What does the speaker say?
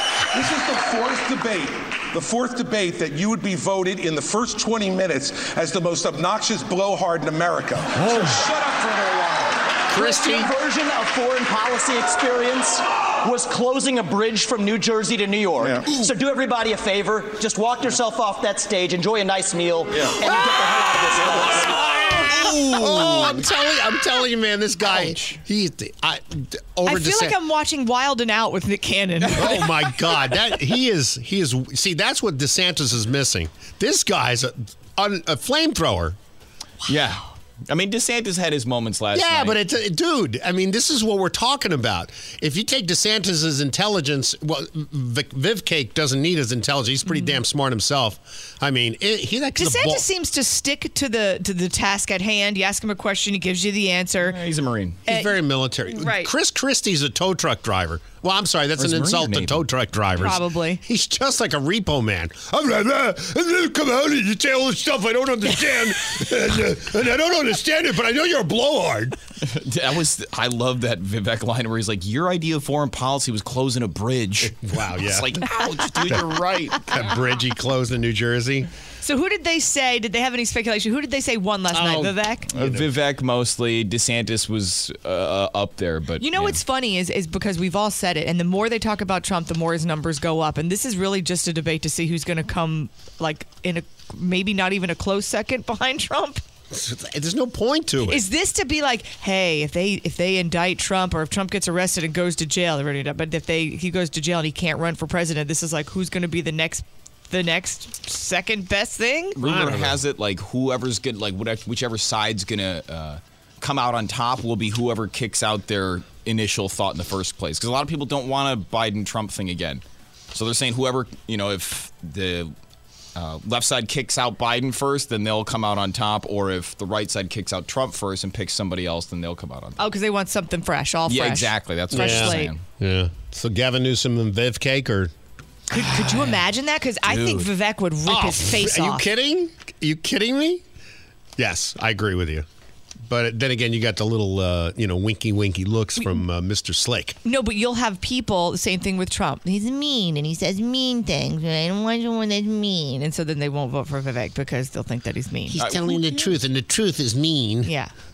This is the fourth debate. The fourth debate that you would be voted in the first 20 minutes as the most obnoxious blowhard in America. So shut up for a little while. Christie. Version of foreign policy experience was closing a bridge from New Jersey to New York. Yeah. So do everybody a favor, just walk yourself off that stage, enjoy a nice meal, and you get the hell out of this place. Oh, I'm telling, I'm telling you, man, this guy, he, I, over I feel Dece- like I'm watching Wild and Out with Nick Cannon. oh my God, that he is, he is. See, that's what DeSantis is missing. This guy's a, un- a flamethrower. Yeah. I mean, DeSantis had his moments last year. yeah, night. but it's a, dude. I mean, this is what we're talking about. If you take DeSantis's intelligence, well, Vic, Vivcake doesn't need his intelligence. He's pretty mm-hmm. damn smart himself. I mean, it, he likes DeSantis ball. seems to stick to the to the task at hand. You ask him a question, he gives you the answer. He's a Marine. Uh, he's very military. right. Chris Christie's a tow truck driver. Well, I'm sorry, that's an Marine insult to tow truck drivers. Probably. He's just like a repo man. I'm like, "Ah, and then come out and you say all this stuff I don't understand, and, uh, and I don't understand it, but I know you're a blowhard. That was I love that Vivek line where he's like, "Your idea of foreign policy was closing a bridge." Wow, yeah. It's like, ouch, dude, you're right. that bridge he closed in New Jersey. So who did they say? Did they have any speculation? Who did they say won last night? Oh. Vivek. Uh, Vivek mostly. DeSantis was uh, up there, but You know yeah. what's funny is is because we've all said it, and the more they talk about Trump, the more his numbers go up. And this is really just a debate to see who's going to come, like in a maybe not even a close second behind Trump. There's no point to it. Is this to be like, hey, if they if they indict Trump or if Trump gets arrested and goes to jail, they're already done. But if they he goes to jail and he can't run for president, this is like who's going to be the next the next second best thing? rumor has it like whoever's good, like whatever, whichever side's gonna uh, come out on top will be whoever kicks out their initial thought in the first place. Because a lot of people don't want a Biden Trump thing again, so they're saying whoever you know if the uh, left side kicks out Biden first, then they'll come out on top, or if the right side kicks out Trump first and picks somebody else, then they'll come out on top. Oh, because they want something fresh, all yeah, fresh. exactly. That's what fresh I'm saying. Yeah. So Gavin Newsom and Viv Cake or Could, could you imagine that? Because I think Dude. Vivek would rip Oh, his face off. Are you off. kidding? Are you kidding me? Yes, I agree with you. But then again, you got the little, uh, you know, winky winky looks from uh, Mr. Slick. No, but you'll have people, the same thing with Trump. He's mean and he says mean things. and I don't want someone that's mean. And so then they won't vote for Vivek because they'll think that he's mean. He's telling the truth, and the truth is mean. Yeah.